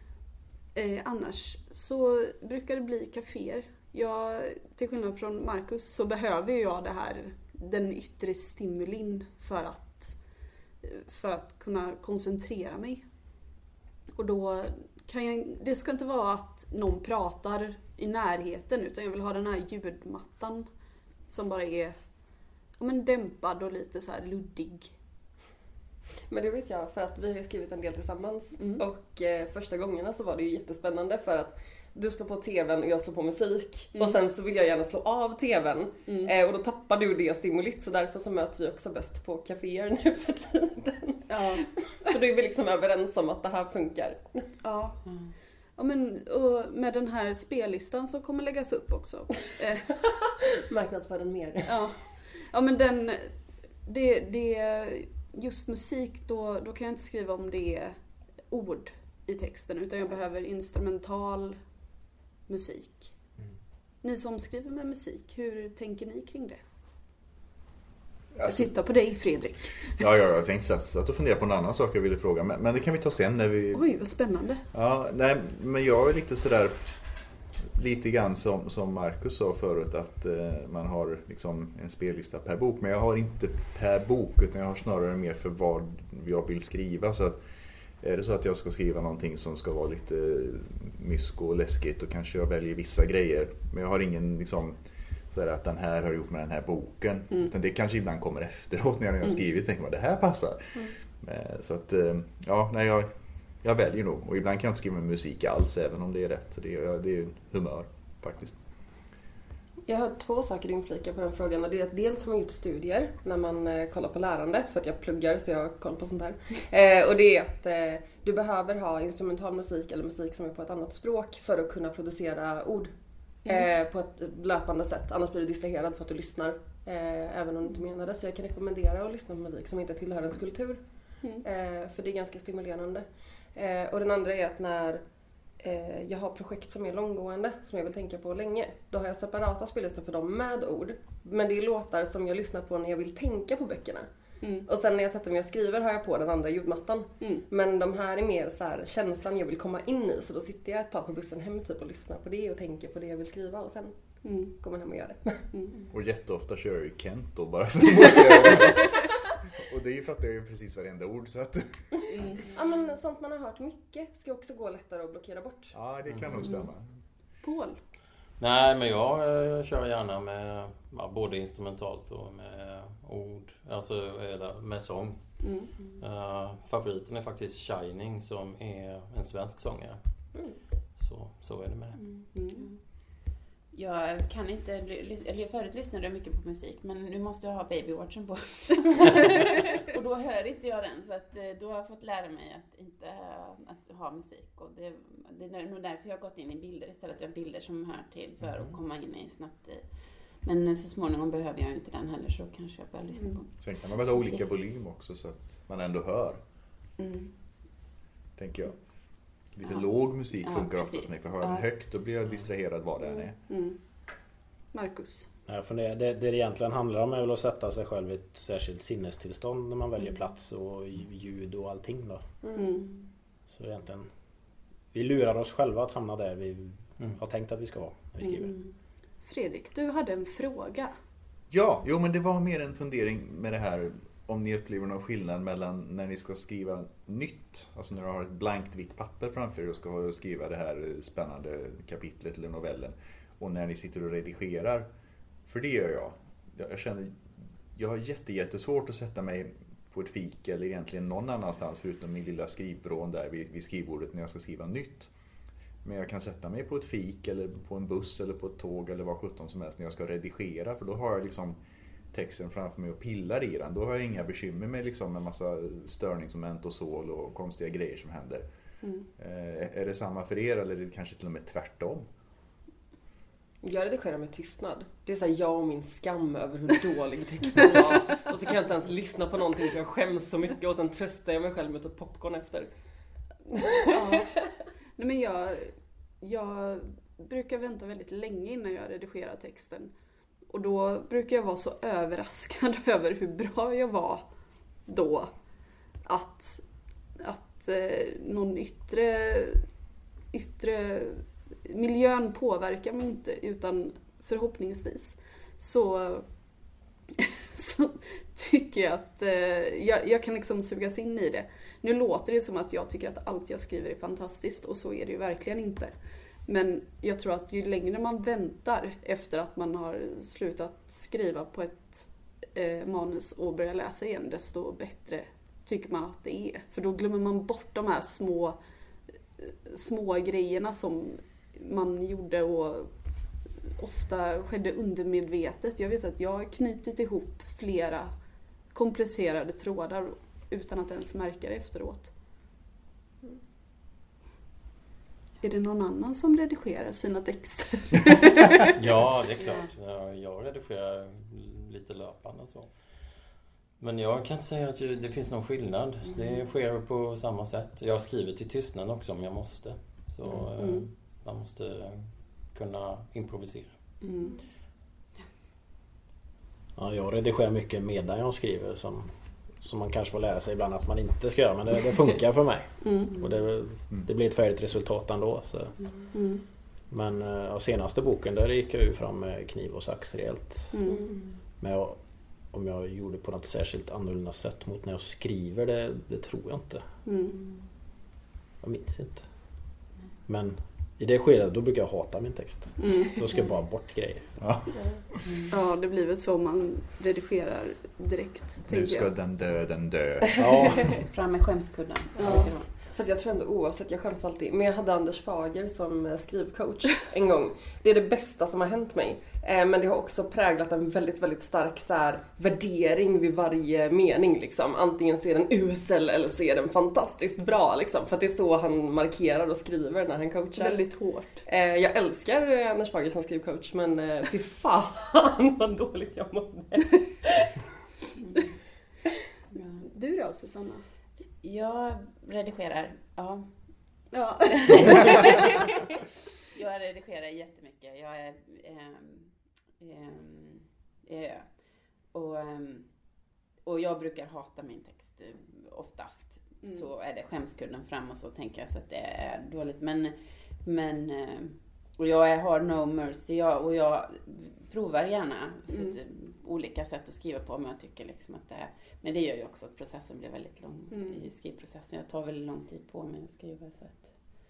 Eh, annars så brukar det bli kaféer. Jag, till skillnad från Marcus så behöver jag det här, den yttre stimulin för att, för att kunna koncentrera mig. Och då kan jag, det ska inte vara att någon pratar i närheten utan jag vill ha den här ljudmattan som bara är ja, men dämpad och lite så här luddig. Men det vet jag för att vi har ju skrivit en del tillsammans Mm. och eh, första gångerna så var det ju jättespännande för att du slår på TVn och jag slår på musik Mm. och sen så vill jag gärna slå av TVn Mm. eh, och då tappar du det stimulit så därför så möts vi också bäst på kaféer nu för tiden. Ja, För då är vi liksom överens om att det här funkar. ja. Mm. ja men, och med den här spellistan som kommer läggas upp också. Eh, Marknadsför den mer. Ja, ja men den... Det, det, just musik, då, då kan jag inte skriva om det är ord i texten utan jag behöver instrumental musik. Mm. Ni som skriver med musik, hur tänker ni kring det? Alltså, jag tittar på dig Fredrik. ja, ja, jag tänkte satt och funderade på en annan sak jag ville fråga. Men, men det kan vi ta sen när vi... Oj, vad spännande. Ja, nej, men jag är lite sådär lite grann som, som Marcus sa förut att eh, man har liksom en spellista per bok. Men jag har inte per bok utan jag har snarare mer för vad jag vill skriva. Så att är det så att jag ska skriva någonting som ska vara lite mysko och läskigt då kanske jag väljer vissa grejer. Men jag har ingen liksom sådär att den här har gjort med den här boken. Mm. Utan det kanske ibland kommer efteråt när jag har Mm. skrivit. Tänker man det här passar. Mm. Eh, Så att eh, ja, nej jag, jag väljer nog. Och ibland kan jag inte skriva musik alls även om det är rätt. Så det, är- det är humör faktiskt. Jag har två saker att inflika på den frågan och det är att dels har man gjort studier när man eh, kollar på lärande för att jag pluggar så jag har koll på sånt här. Eh, och det är att eh, du behöver ha instrumental musik eller musik som är på ett annat språk för att kunna producera ord eh, på ett löpande sätt. Annars blir du distraherad för att du lyssnar även om du inte menar det. Så jag kan rekommendera att lyssna på musik som inte tillhör ens kultur. Mm. För det är ganska stimulerande. Och den andra är att när eh, jag har projekt som är långgående, som jag vill tänka på länge. Då har jag separata spellistor för dem med ord. Men det är låtar som jag lyssnar på när jag vill tänka på böckerna. Mm. Och sen när jag sätter mig och skriver har jag på den andra ljudmattan. Mm. Men de här är mer så här, känslan jag vill komma in i. Så då sitter jag ett tag på bussen hem typ och lyssnar på det och tänker på det jag vill skriva och sen Mm. går man hem och gör det. Och jätteofta kör jag ju Kent då bara för att det. Och det är ju för att det är precis varenda ord så att Ja men sånt man har hört mycket ska också gå lättare att blockera bort. ja det kan nog stämma. Paul? Nej, men jag eh, kör gärna med ja, både instrumentalt och med ord, alltså eller med sång. Mm. Eh, favoriten är faktiskt Shining som är en svensk sångare. Mm. Så, så är det med det. Mm. Jag kan inte, eller förut lyssnade jag mycket på musik men nu måste jag ha babywatchen på. och då hör inte jag den så att eh, då har jag fått lära mig att inte att ha musik. Och det, det är nog därför jag har gått in i bilder istället. Jag har bilder som hör till för att komma in i snabbt i. Men så småningom behöver jag inte den heller så då kanske jag börjar lyssna på. Sen kan man väl ha olika volym också så att man ändå hör, Mm. tänker jag. Lite Ja. låg musik Ja, funkar ofta för mig, för hör jag den Ja. högt då blir jag distraherad vad det än är. Mm. Marcus? Jag funderar, det, det det egentligen handlar om är väl att sätta sig själv i ett särskilt sinnestillstånd när man väljer plats och ljud och allting då. Mm. Så egentligen Vi lurar oss själva att hamna där vi Mm. har tänkt att vi ska vara när vi skriver. Mm. Fredrik, du hade en fråga. Ja, jo men det var mer en fundering med det här om ni upplever någon skillnad mellan när ni ska skriva nytt, alltså när du har ett blankt vitt papper framför er och ska skriva det här spännande kapitlet eller novellen och när ni sitter och redigerar. För det gör jag. Jag känner, jag har jättesvårt att sätta mig på ett fik eller egentligen någon annanstans förutom min lilla skrivvrån där vid, vid skrivbordet när jag ska skriva nytt. Men jag kan sätta mig på ett fik eller på en buss eller på ett tåg eller vad sjutton som helst när jag ska redigera för då har jag liksom texten framför mig och pillar i den. Då har jag inga bekymmer med liksom en massa störningsmoment och sål och konstiga grejer som händer. Mm. Eh, är det samma för er eller är det kanske till och med tvärtom? Jag redigerar med tystnad. Det är såhär jag och min skam över hur dålig texten var. Och så kan jag inte ens lyssna på någonting för jag skäms så mycket och sen tröstar jag mig själv med ett popcorn efter. Ja. Nej, men jag, jag brukar vänta väldigt länge innan jag redigerar texten. Och då brukar jag vara så överraskad över hur bra jag var då. Att, att eh, någon yttre, yttre miljön påverkar mig inte utan förhoppningsvis så, så tycker jag att eh, jag, jag kan liksom sugas in i det. Nu låter det som att jag tycker att allt jag skriver är fantastiskt och så är det ju verkligen inte. Men jag tror att ju längre man väntar efter att man har slutat skriva på ett eh, manus och börjar läsa igen desto bättre tycker man att det är. För då glömmer man bort de här små, eh, små grejerna som man gjorde och ofta skedde undermedvetet. Jag vet att jag har knutit ihop flera komplicerade trådar utan att ens märka det efteråt. Är det någon annan som redigerar sina texter? Ja, det är klart. Ja, Jag redigerar lite löpande och så. Men jag kan inte säga att det finns någon skillnad. Det sker på samma sätt. Jag skriver till tystnad också om jag måste. Så eh, Mm. man måste kunna improvisera. Mm. Ja, jag redigerar mycket medan jag skriver som, som man kanske får lära sig ibland att man inte ska göra men det, det funkar för mig. Mm. Och det, det blir ett färdigt resultat ändå. Så. Mm. Men eh, ja, senaste boken där gick jag ju fram med kniv och sax rejält. Mm. Men jag, om jag gjorde på något särskilt annorlunda sätt mot när jag skriver det, det tror jag inte. Mm. Jag minns inte. Men i det skedet då brukar jag hata min text. Mm. Då ska jag bara bort grejer. Ja. Ja, det blir väl så man redigerar direkt. Nu ska jag. den döden dö. Ja, Fram med skämskudden. Ja. Fast jag tror ändå oavsett, jag skäms alltid. Men jag hade Anders Fager som eh, skrivcoach en gång. Det är det bästa som har hänt mig. Eh, Men det har också präglat en väldigt, väldigt stark så här, värdering vid varje mening. Liksom. Antingen så är den usel eller så är den fantastiskt bra. Liksom. För att det är så han markerar och skriver när han coachar. Väldigt hårt. Eh, Jag älskar Anders Fager som skrivcoach men fy fan vad dåligt jag mådde. Du då Susanna? Jag redigerar, ja. Ja. jag redigerar jättemycket. Jag är... ehm, ehm, eh, och, ehm, och jag brukar hata min text eh, oftast. Mm. Så är det skämskudden fram och så tänker jag så att det är dåligt. Men, men eh, och jag har no mercy jag, och jag provar gärna Mm. Olika sätt att skriva på om jag tycker liksom att det är. Men det gör ju också att processen blir väldigt lång Mm. i skrivprocessen. Jag tar väldigt lång tid på mig att skriva. Så att,